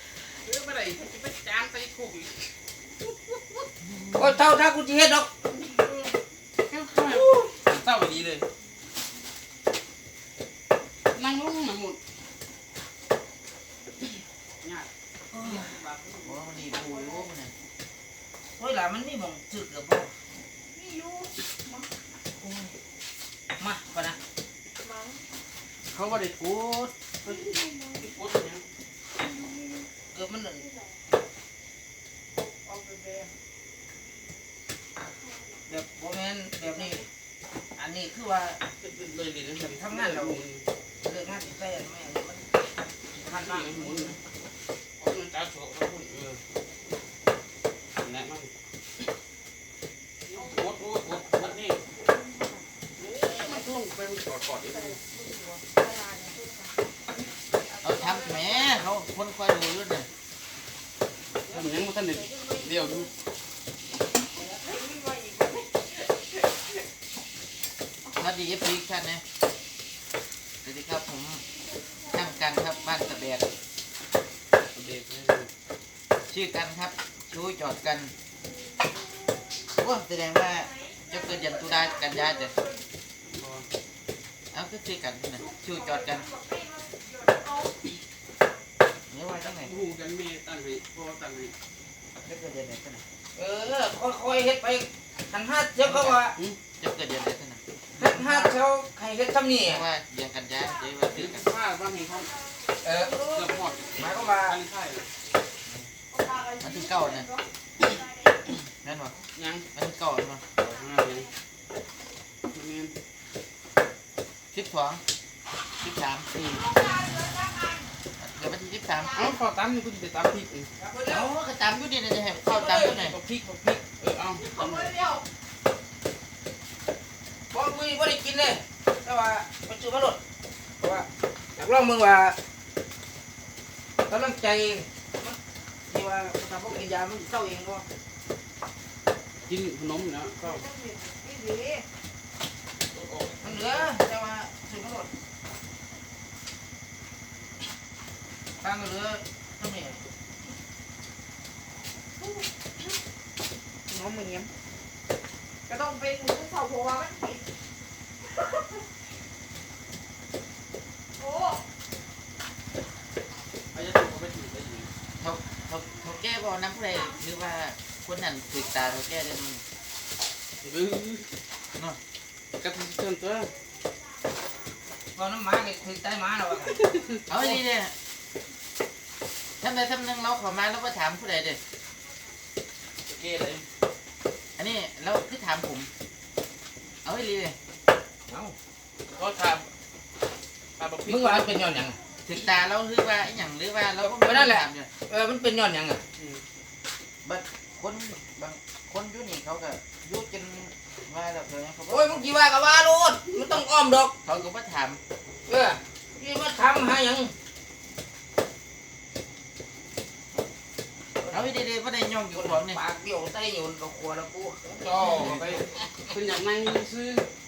เออเมื่อไหร่จะไปจานใส่คุกอีก โอ้ยเท่าถ้ากูสิเฮ็ดดอก เศร้าไปดีเลย นั่งลงหน่ะหมดยาก โอ้มันนี่ปูอยู่มันเนี่ย โอ้ยล่ะมันมีหม่องสึกเกือบบ่มาก่อนนะ เขาว่าได้กูดกูดเนี่ยเกือบมันหนั่นแบบบ่แม่นแบบนี้ อันนี้คือว่าเลยเลยนะทำงานเราเลิกงานสิใส่อันแม่มันคันนั่างหมุนนเอาเงินจ่ายสดแล้วคุณเออแนะมั่งโคตรโคตรโคตรโคตรนี่มันลงไปมันกอดกอดอีก เขาทำแหมเขา คนคอยดูอยู่เนี่ยทำยังมันท่านเด็ดเดียวดูสวัสดีเอฟซีท่านนะสวัสดีครับผมช่างกันครับบ้านตะแบกเด็ดชื่อกันครับชูจอดกันโอ้แสดงว่าเจะเกิดยันตุลากันยาจ้ะเอาก็ชื่อกันนะชูจอดกัน เนี่ยว่าจังไหนหูกันเมย์ตั้งให้พ่อตั้งให้จะเกิดยันไหนกันนะเออค่อยๆเฮ็ดไปคันห้าเจ้าเขาว่าจะเกิดยันไหนกันนะคันห้าเจ้าให้เฮ็ดทำนี่เรียกว่าเรียงกันยาเรียกว่าถืชื่ออกักันนผ้าบ้านเห็นเขาเออเกือบหมดหมายความว่าอันนี้ใช่วันที่เก้านะนั่นวะยังมันเก่าเลยมั้งอ่ายังแม่นสิบสองสิบสามอื มเดี๋ยววันที่สิบสามเอาข้าวตำนี่คุณจะตำพริกนี่เอาก็ตามอยู่ดีนะจะให้เข้าตามอยู่ไหนเอาพริกเอาพริกเออเอาตำบ่คุยบ่ได้กินเลยแต่ว่าไปซื้อมาโลดเพราะว่าอยากลองมึงว่ากำลังใจมันที่ว่าถ้าบ่กินยามันสิเศร้าเองบ่กินขนมเนาะข้าวมันเหลือแต่ว่าซื้อมาโลด ทางเหลือเท่านี้น้องมึงเงี้ยก็ต้องเป็นมือเสาเพราะว่มันผิดโอ้เอาจะถูกเอาไปถูกได้ยังไงเขาเขาเขาแก้บอน้ำผู้ใดหรือว่าคนนั้นติดตาเขาแก้ได้มั้งเออเนาะกระตุ้นเตือนตัวว่าน้ำมาเนี่ยถึงใจหมาแล้วว่ากันเอาดีเนี่ย ทำใดทำหนึ่งเราขอมาแล้วก็ถามผู้ใดเด้อโอเคเลยอันนี้เราคือถามผม เอาดีเลยเอ้าก็ทำทำบะพริกมึงว่ามันเป็นย้อนหยังอะ ถึงตาเราคือว่าอหย่างหรือว่าเราก็ก็นั่นแหละ ถามอยู่เออมันเป็นย้อนหยังอะอืมบัดคนบางคนอยู่นี่เขาก็อยุ่จนว่าเราเคยเขาโอ้ยมึงกี่ว่าก็ว่าโลดมันต้องอ้อมดอกเขาก็มาถามเออนี่มาทำให้หยัง เอาดีๆว่าได้ย่องอยู่ของเนี่ยปากเบี้ยวใส่หยุนกับขวดแล้วกูก็ไปเป็นอย่างนั้นซื้อ